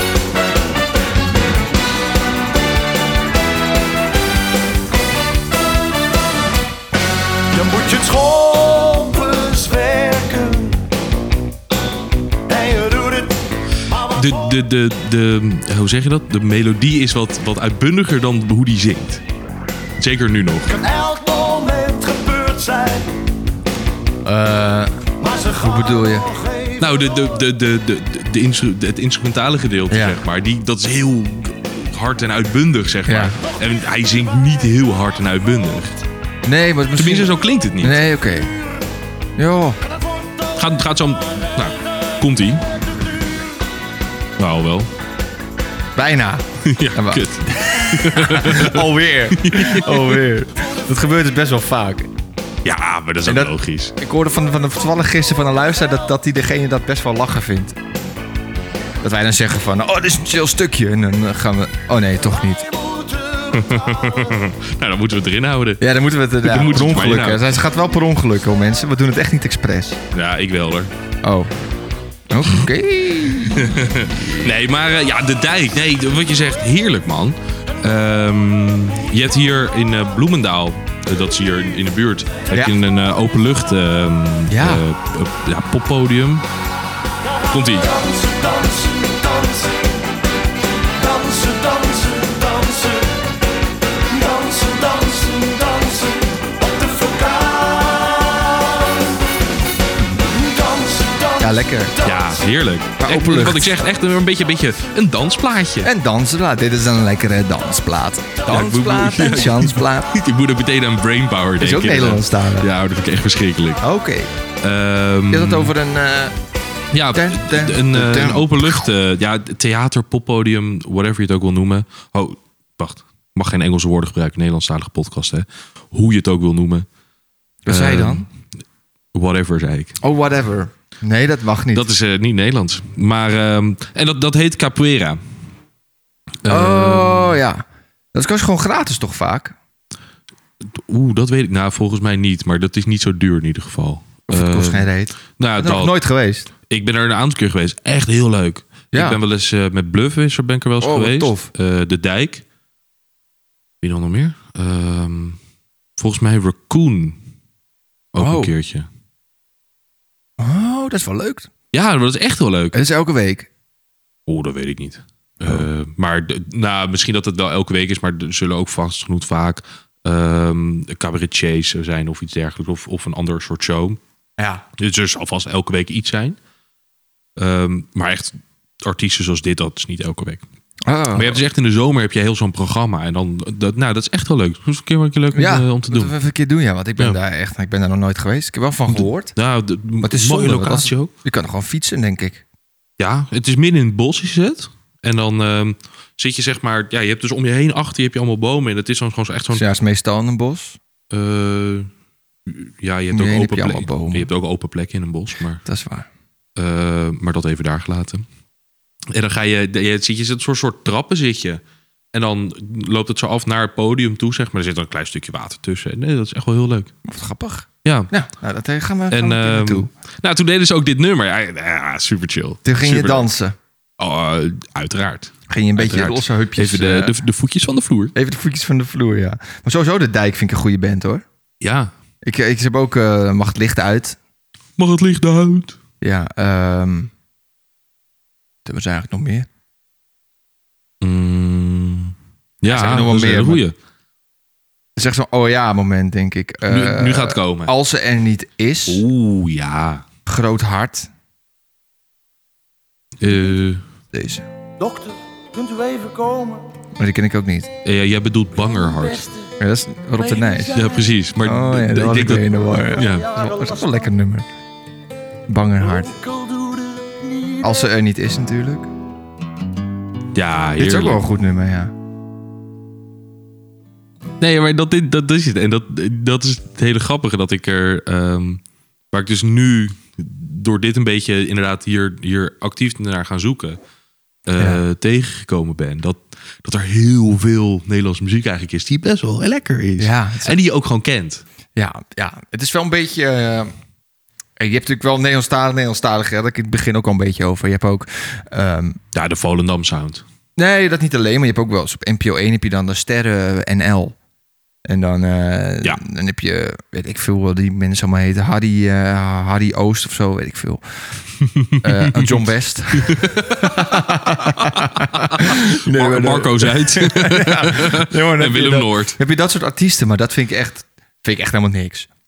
Dan moet je trompes werken. En je doet het. maar wat De, de, de, de, hoe zeg je dat? De melodie is wat, wat uitbundiger dan hoe die zingt. Zeker nu nog. kan elk moment gebeurd zijn. maar ze Hoe Eh, bedoel je? Nou, de, de, de, de, de, de, de instru- het instrumentale gedeelte, Ja. zeg maar. Die, dat is heel hard en uitbundig, zeg Ja. maar. En hij zingt niet heel hard en uitbundig. Nee, maar misschien... Tenminste, zo klinkt het niet. Nee, oké. Jo. Gaat, gaat zo... Nou, komt-ie. Nou, wel. Bijna. ja, maar- kut. Alweer. Alweer. Dat gebeurt dus best wel vaak. Ja, maar dat is ook dat- logisch. Ik hoorde van, van de toevallig gisteren van een luisteraar dat, dat die degene dat best wel lachen vindt. Dat wij dan zeggen van, oh, dit is een chill stukje. En dan eh, gaan we, oh nee, toch niet. Nou, dan moeten we het erin houden. Ja, dan moeten we het eh, ja, moeten we per het maar ongeluk. hè. inhouden. Het gaat wel per ongeluk, hoor, mensen. We doen het echt niet expres. Ja, ik wel, hoor. Oh. Oké. Mhm. Nee, maar eh, ja, de dijk. Nee, de- wat je zegt, heerlijk man. Ehm, je hebt hier in eh, Bloemendaal, eh, dat is hier in, in de buurt, heb Ja. je een eh, openlucht ehm, Ja. eh, eh, ja, poppodium. Komt-ie. Dansen, dansen, dansen. Dansen, dansen, dansen. Dansen, dansen, dansen. Op de vulkaan. Dansen, dansen. Ja, lekker. Ja, heerlijk. Maar Echt, openlucht. Wat ik zeg, echt een beetje, beetje een dansplaatje. En dansen, nou, dit is dan een lekkere dansplaat. Dansplaat Ja, ik en moet- chansplaat. Ik moet er meteen aan Brainpower denken. ook Nederlandstalig. Ja, dat vind ik echt verschrikkelijk. Oké. Ehm, Je had het over een... eh, Ja, Ten- ten- een, eh, ten- een openlucht, eh, ja, theater, poppodium, whatever je het ook wil noemen. Oh, wacht. Ik mag geen Engelse woorden gebruiken, Nederlandstalige podcast, hè. Hoe je het ook wil noemen. wat zei je dan? Whatever, zei ik. Oh, whatever. Nee, dat mag niet. Dat is eh, niet Nederlands. Maar, ehm, en dat, dat heet capoeira. ehm, Oh, ja. Dat kost gewoon gratis toch vaak? Oeh, dat weet ik. Nou, volgens mij niet. Maar dat is niet zo duur in ieder geval. Of het Eh, kost geen reet? nou, Ik ben er nog dat- nooit geweest. Ik ben er een aantal keer geweest. Echt heel leuk. Ja. Ik ben wel eens eh, met Bluffwisser ben ik er wel eens Oh, wat geweest. tof. Eh, de Dijk. Wie dan nog meer? Ehm, volgens mij Raccoon. Ook Oh. een keertje. Oh, dat is wel leuk. Ja, maar dat is echt heel leuk. Het is elke week. Oeh, dat weet ik niet. Eh, maar de- nou, misschien dat het wel elke week is, maar er zullen ook vast genoeg vaak ehm cabaretiers zijn of iets dergelijks. Of, of een ander soort show. Ja. Dus er zal vast elke week iets zijn. Ehm, maar echt artiesten zoals dit, dat is niet elke week. Oh. Maar je hebt dus echt in de zomer heb je heel zo'n programma. En dan, dat, nou, dat is echt wel leuk. Dat is een keer wel een keer leuk om, ja, eh, om te moeten doen. we even een keer doen, ja. Want ik ben Ja. daar echt, ik ben daar nog nooit geweest. Ik heb wel van gehoord. Nou, de, Maar het is mooie zonde, want als- locatie ook. Je kan er gewoon fietsen, denk ik. Ja, het is midden in het bos is het. En dan ehm, zit je zeg maar... Ja, je hebt dus om je heen achter je, heb je allemaal bomen. En het is dan gewoon zo- echt zo'n... Dus ja, het is meestal in een bos. eh, ja, je Om hebt, je ook heen heb open je allemaal plek, bomen. je hebt ook open plekken in een bos. Maar, Dat is waar. eh, maar dat even daar gelaten. En dan ga je... je zit je zit een soort, soort trappen zit je. En dan loopt het zo af naar het podium toe, zeg maar. Er zit dan een klein stukje water tussen. Nee, dat is echt wel heel leuk. Wat grappig. Ja. Nou, nou dat eh, gaan we, gaan En we een keer ehm, naartoe. nou, toen deden ze ook dit nummer. Ja, ja, super chill. Toen ging je Super leuk. dansen. Oh, eh, uiteraard. Ging je een beetje Uiteraard. losse heupjes. Even de, eh, de, de voetjes van de vloer. even de voetjes van de vloer, ja. Maar sowieso de dijk vind ik een goede band, hoor. Ja. Ik, ik ze hebben ook eh Mag het licht uit. Mag het licht uit? Ja, ehm. Er was eigenlijk nog meer. Mm, Er zijn ja, er nog wel dat is een meer, hele goeie. Het is echt zo'n oh ja moment, denk ik. Eh, nu gaat het komen. Als ze er niet is, Oeh, ja. groot hart. Eh, Deze. Dokter, kunt u even komen? Maar die ken ik ook niet. ja, jij bedoelt Bangerhart. Beste, Ja, dat is Rob de Nijs. Ja, precies. Maar Oh d- ja, d- dat was ik ik weer in denk de war. dat... Ja. Ja. Dat is wel een lekker nummer. Bangerhart. onkel doet het niet. Als ze er niet is natuurlijk. ja, Dit is ook wel een heerlijk. goed nummer, ja. Nee, maar dat, dit, dat is het. En dat, dat is het hele grappige dat ik er... ehm, waar ik dus nu door dit een beetje inderdaad hier, hier actief naar gaan zoeken... eh, Ja. tegengekomen ben. Dat, dat er heel veel Nederlandse muziek eigenlijk is die best wel lekker is. Ja, het is- En die je ook gewoon kent. Ja, ja. Het is wel een beetje... eh, je hebt natuurlijk wel Nederlandstalig, Nederlandstalig. Daar had ik in het begin ook al een beetje over. Je hebt ook... ehm, Ja, de Volendam Sound. nee, dat niet alleen. Maar je hebt ook wel eens op NPO 1 heb je dan de Sterren NL. En dan, eh, Ja. dan heb je, weet ik veel, wat die mensen allemaal heten. Harry, eh, Harry Oost of zo, weet ik veel. Eh, John West. Nee, maar Mar- de- Marco Zuid Ja, maar dan en heb je Willem dat- Noord. Heb je dat soort artiesten, maar dat vind ik echt, vind ik echt helemaal niks.